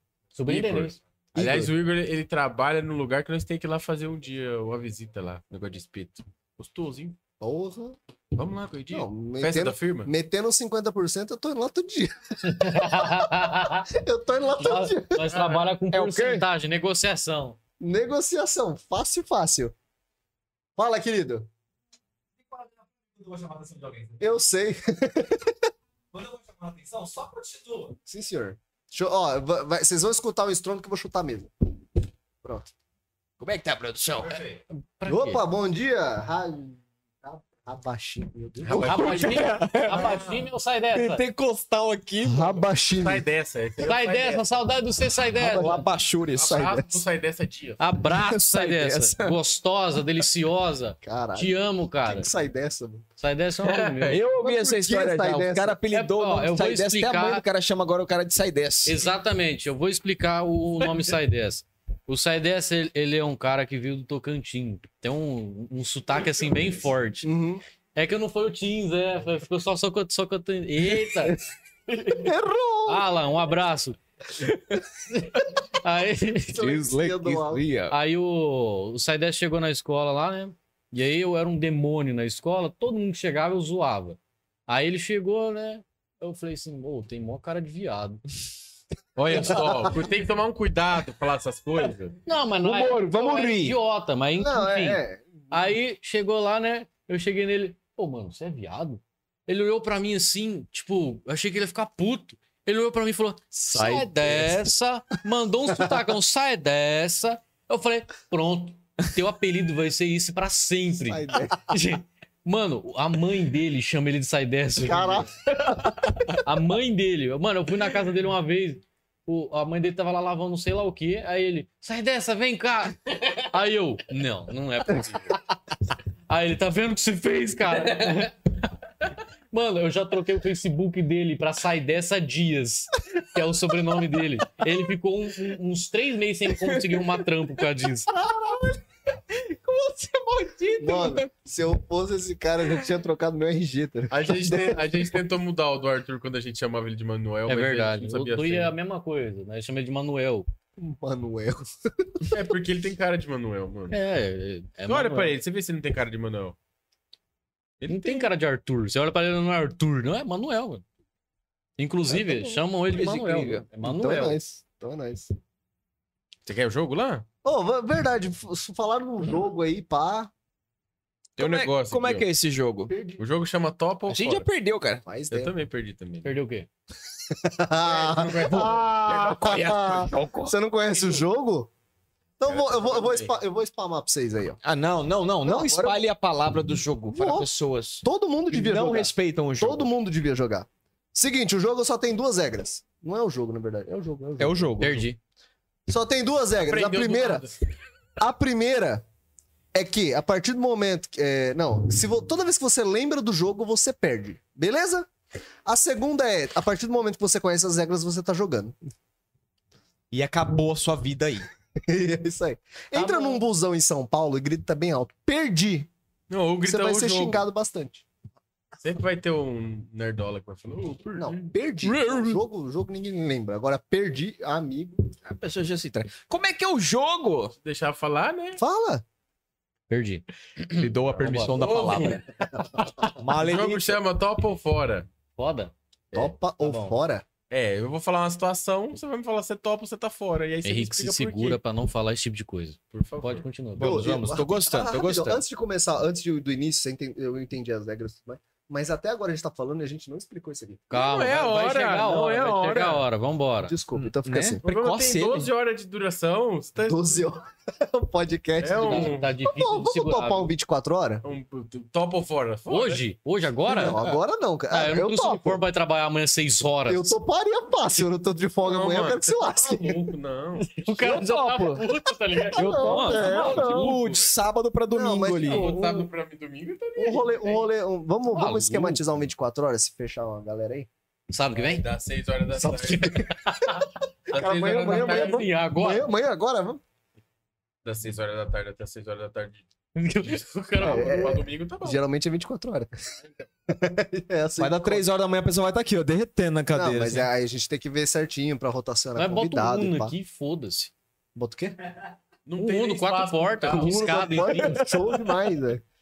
Sobrinho do Igor. Inês. Aliás, o Igor, ele trabalha num lugar que nós temos que ir lá fazer um dia, uma visita lá, negócio de espeto. Gostoso, hein? Porra. Vamos lá, Coidinho. Não, Festa metendo, da firma? metendo 50%, eu tô indo lá todo dia. Eu tô indo lá todo Nós, dia. nós trabalha com É o quê? porcentagem, negociação. Negociação, fácil, fácil. Fala, querido. quando eu vou chamar a atenção de alguém. né? Eu sei. Quando eu vou chamar a atenção, só continua. Sim, senhor. Deixa eu- ó, va- vai- vocês vão escutar o estrondo que eu vou chutar mesmo. Como é que tá a produção? Pra quê? Opa, bom dia. Ra... Ra- Rabachim, meu Deus. É Rapazinho, rapazinho, eu sai dessa. Tentei encostar aqui. Rabachim. Sai dessa. é. Sai dessa, saudade do você, sai O dessa. Abachure, sai Abraço dessa. pro sai dessa dia. Abraço, sai Sai dessa. dessa. Gostosa, deliciosa. Caralho. Te amo, cara. Quem sai dessa, mano? Sai dessa é um amigo meu. Eu ouvi Mas essa por que história sai já. dessa? O cara apelidou É, o ó, nome eu de vou sai dessa. Até a mãe explicar- do cara chama agora o cara de sai dessa. Exatamente, eu vou explicar o nome Sai dessa. O Sai dessa, ele- ele é um cara que veio do Tocantins. Tem um, um sotaque assim bem forte. Uhum. É que eu não foi o Teams, é. foi- Ficou só só cantando. Só, cantando. Eita! Errou! Alan, um abraço. aí aí o, o Saidés chegou na escola lá, né? E aí eu era um demônio na escola, todo mundo que chegava eu zoava. Aí ele chegou, né? Eu falei assim, ô, tem mó cara de viado. Olha só, tem que tomar um cuidado pra falar essas coisas. Não, mas não é. Humor, eu vamos era rir. idiota, mas enfim. Não, é, é. Aí chegou lá, né? Eu cheguei nele, pô, mano, você é viado? Ele olhou pra mim assim, tipo, eu achei que ele ia ficar puto. Ele olhou pra mim e falou: sai, Sai dessa. Mandou um sotacão, sai dessa. Eu falei: pronto, teu apelido vai ser isso pra sempre. Sai dessa. Mano, a mãe dele chama ele de sai dessa. Caralho. A mãe dele. Mano, eu fui na casa dele uma vez. o- a mãe dele tava lá lavando sei lá o que. Aí ele, sai dessa, vem cá. Aí eu, não, não é possível. Aí ele, tá vendo o que você fez, cara? Mano, eu já troquei o Facebook dele pra Sai Dessa Dias, que é o sobrenome dele. Ele ficou um- um- uns três meses sem conseguir arrumar trampo por causa disso. Mano, se eu fosse esse cara, eu já tinha trocado meu RG, tá ligado? A gente, ten- a gente tentou mudar o do Arthur quando a gente chamava ele de Manuel, É mas verdade. a gente não O sabia Tui é a assim. mesma coisa, né? Eu chamei de Manuel. Manuel. É porque ele tem cara de Manuel, mano. É, é, é Tu olha Manuel. pra ele, você vê se ele não tem cara de Manuel. Ele não tem cara de Arthur. Você olha pra ele, não é Arthur, não é Manuel. mano. Inclusive, tá chamam ele de Coisa Manuel. incrível. mano. É Então é Manuel. nóis. Então é nóis. Você quer o jogo lá? Ô, va- verdade, f- falaram um jogo aí, pá. Tem um Como é- negócio. Como é aqui, que é esse jogo? ó. um O jogo chama Top A ou gente já Fora. perdeu, cara. Faz Eu tempo. também perdi também. Perdeu o quê? Ah, Ah, você não conhece o jogo? Então eu vou, eu, vou, eu, vou Perdeu. spa- eu vou spamar pra vocês aí, ó. Ah, não, não, não. Não Agora- espalhe a palavra do jogo para Nossa. pessoas Todo mundo que devia não jogar. respeitam o jogo. Todo mundo devia jogar. Seguinte, o jogo só tem duas regras. Não é o jogo, na verdade. É o jogo, é o jogo. É o jogo. Perdi. Só tem duas regras. A Prendeu do primeira, nada. a primeira é que a partir do momento. que- é, não, se vo- toda vez que você lembra do jogo, você perde. Beleza? A segunda é, a partir do momento que você conhece as regras, você tá jogando. E acabou a sua vida aí. é isso aí. Tá Entra bom. num busão em São Paulo e grita bem alto. Perdi. Não, ou Você grita vai o ser jogo. xingado bastante. Sempre vai ter um nerdola que vai falar. "Ô, perdi." Não, perdi. O jogo, o jogo ninguém lembra. Agora, perdi, amigo. A pessoa já se traz. Como é que é o jogo? Deixar falar, né? Fala. Perdi. Lhe dou a permissão da palavra. O jogo Maledito. chama Topa ou Fora. Foda. tá Topa ou bom. fora. É, eu vou falar uma situação, você vai me falar se é topa ou você tá fora. E aí você me Henrique se explica por quê, segura pra não falar esse tipo de coisa. Por favor. Pode continuar. Vamos, Eu- eu- vamos. Tô gostando, tô rapidão, gostando. Antes de começar, antes de- do início, você enten- eu entendi as regras. Mas, mas até agora a gente tá falando e a gente não explicou isso aqui. Calma, Não é vai- vai, hora, chegar a não hora, é vai hora. chegar a hora, vambora. Tá, Desculpa, então fica Né? assim. O problema é que Precoce tem ele. 12 horas de duração, você tá... 12 horas. um podcast. É de- um- Tá difícil Bom, de vamos segurar. topar um 24 horas? Um, topa ou fora? Fora. Tá Hoje? Hoje, agora? Não, agora não, cara. Ah, eu eu, não sei se o topo. corpo vai trabalhar amanhã às 6 horas. Eu toparia fácil. Eu não tô de folga Não, amanhã, eu mano, quero que você se tá lasque. maluco, não. O cara Eu já tá topo. puto, tá ligado? Eu topo. É, Tipo, de sábado pra domingo mas, ali. pô, Não, sábado pra mim domingo, tá Um rolê, um rolê. um- vamos, Maluco. vamos esquematizar um 24 horas, se fechar uma galera aí? Sabe que vem? Dá 6 horas da Sábado tarde. Dá Cara, 6 amanhã, horas da amanhã, tarde. amanhã, Sim, agora. Amanhã, amanhã agora? Vamos. Das 6 horas da tarde até 6 horas da tarde. O cara Pra, É. pra domingo tá bom. Geralmente é 24 horas. é assim. Vai dar três horas da manhã, a pessoa vai estar aqui, ó, derretendo na Não, cadeira. mas assim. aí a gente tem que ver certinho pra rotacionar vai bota convidado. um e Uno pá. aqui, foda-se. Bota o quê? Não Um Uno, nem quatro espaço portas, tá? pra com mudar. Uno piscada da em porta, Show demais, velho.